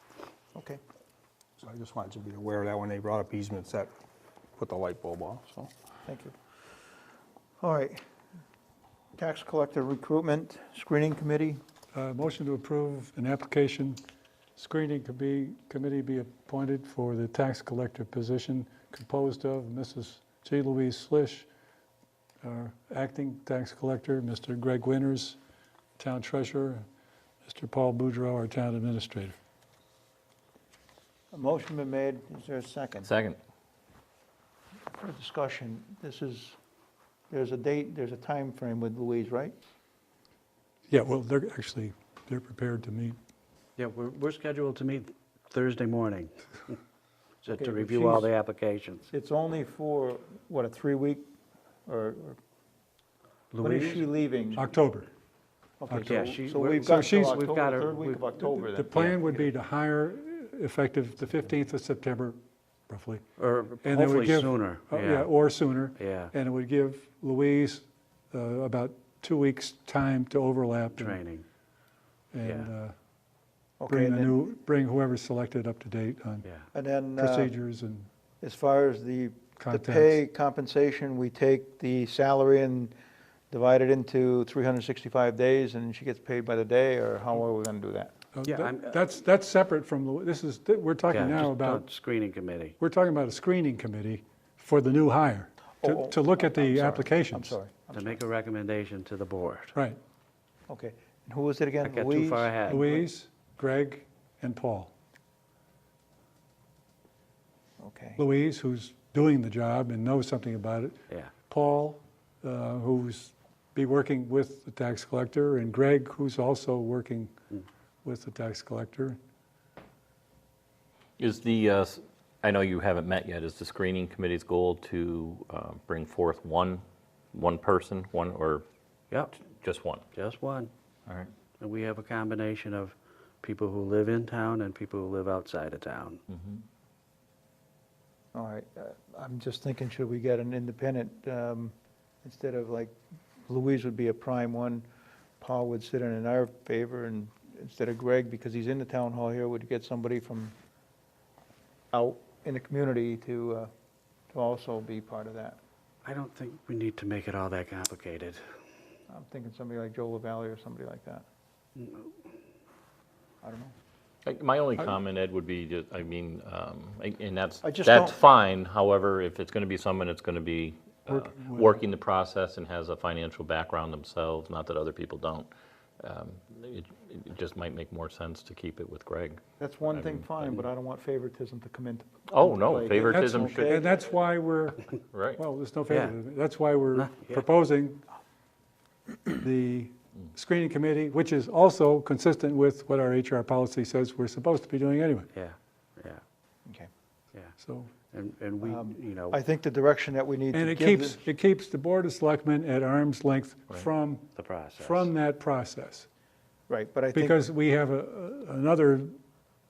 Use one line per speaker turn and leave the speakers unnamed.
Okay.
so I just wanted you to be aware of that when they brought up easements, that put the light bulb on, so.
Thank you. All right. Tax collector recruitment screening committee.
Uh, Motion to approve an application screening could be, committee be appointed for the tax collector position composed of Mrs. J. Louise Slish, our acting tax collector, Mr. Greg Winters, town treasurer, Mr. Paul Boudreau, our town administrator.
A motion been made. Is there a second?
Second.
For discussion, this is, there's a date, there's a time frame with Louise, right?
Yeah, well, they're actually, they're prepared to meet.
Yeah, we're, we're scheduled to meet Thursday morning to,
Okay,
to
but
review all
she's-
the applications.
It's only for, what, a three-week or, or- when is she
Louise,
leaving?
October.
Okay, so-
Yeah, she-
So
we're-
we've
So
got till
she's-
We've
October,
got her-
third week of
we've-
October
The
then.
plan would be to hire effective the 15th of September, roughly.
or
And it would
hopefully
give-
sooner,
uh, Yeah,
yeah,
or sooner.
yeah,
And it would give Louise uh, about two weeks' time to overlap. and-
training,
And
yeah.
uh,
Okay,
bring
and
the
then-
new, bring whoever's selected up to date on
yeah.
And then, uh,
procedures and
as far as the, the
Contacts.
pay compensation, we take the salary and divide it into 365 days, and she gets paid by the day, or how are we gonna do that?
uh,
Yeah,
that-
I'm, uh,
that's, that's separate from, Lou- this is, th- we're
Yeah,
talking now
just
about,
don't- Screening committee.
we're talking about a screening committee for the new hire,
Oh,
to,
oh,
to look at
I'm- I'm
the
sorry,
applications.
I'm sorry,
to make a recommendation to the board.
Right.
okay. And who was it
I
again?
got too
Louise?
far ahead.
Louise, Greg, and Paul.
Okay,
Louise, who's doing the job and knows something about it,
Yeah,
Paul, uh, who's be working with the tax collector, and Greg, who's also working with the tax collector.
Is the, uh, s- I know you haven't met yet, is the screening committee's goal to uh, bring forth one, one person, one, or
yep,
just one?
just one.
All right.
And we have a combination of people who live in town and people who live outside of town.
all right. Uh, I'm just thinking, should we get an independent, um, instead of like, Louise would be a prime one, Paul would sit in in our favor, and instead of Greg, because he's in the town hall here, would get somebody from out in the community to, uh, to also be part of that.
I don't think we need to make it all that complicated.
I'm thinking somebody like Joe LaValle or somebody like that. I don't know.
Like, My only comment, Ed, would be, ju- I mean, um, a- and that's,
I just
that's
don't-
fine, however, if it's gonna be someone that's gonna be uh,
Work-
working the process and has a financial background themselves, not that other people don't, um, it it just might make more sense to keep it with Greg.
That's one thing, fine, but I don't want favoritism to come into.
Oh,
into
no,
play.
That's-
favoritism should,
And that's why we're,
right.
well, there's no
Yeah.
favoritism. That's why we're
Huh, yeah.
proposing the screening committee, which is also consistent with what our HR policy says we're supposed to be doing anyway.
Yeah, yeah,
Okay.
yeah.
So,
And, and we,
Um,
you know,
I think the direction that we need
and
to
it
give
keeps,
this.
it keeps the Board of Selectmen at arm's length from,
the process.
from that process.
Right, but I think.
Because we have a, a- another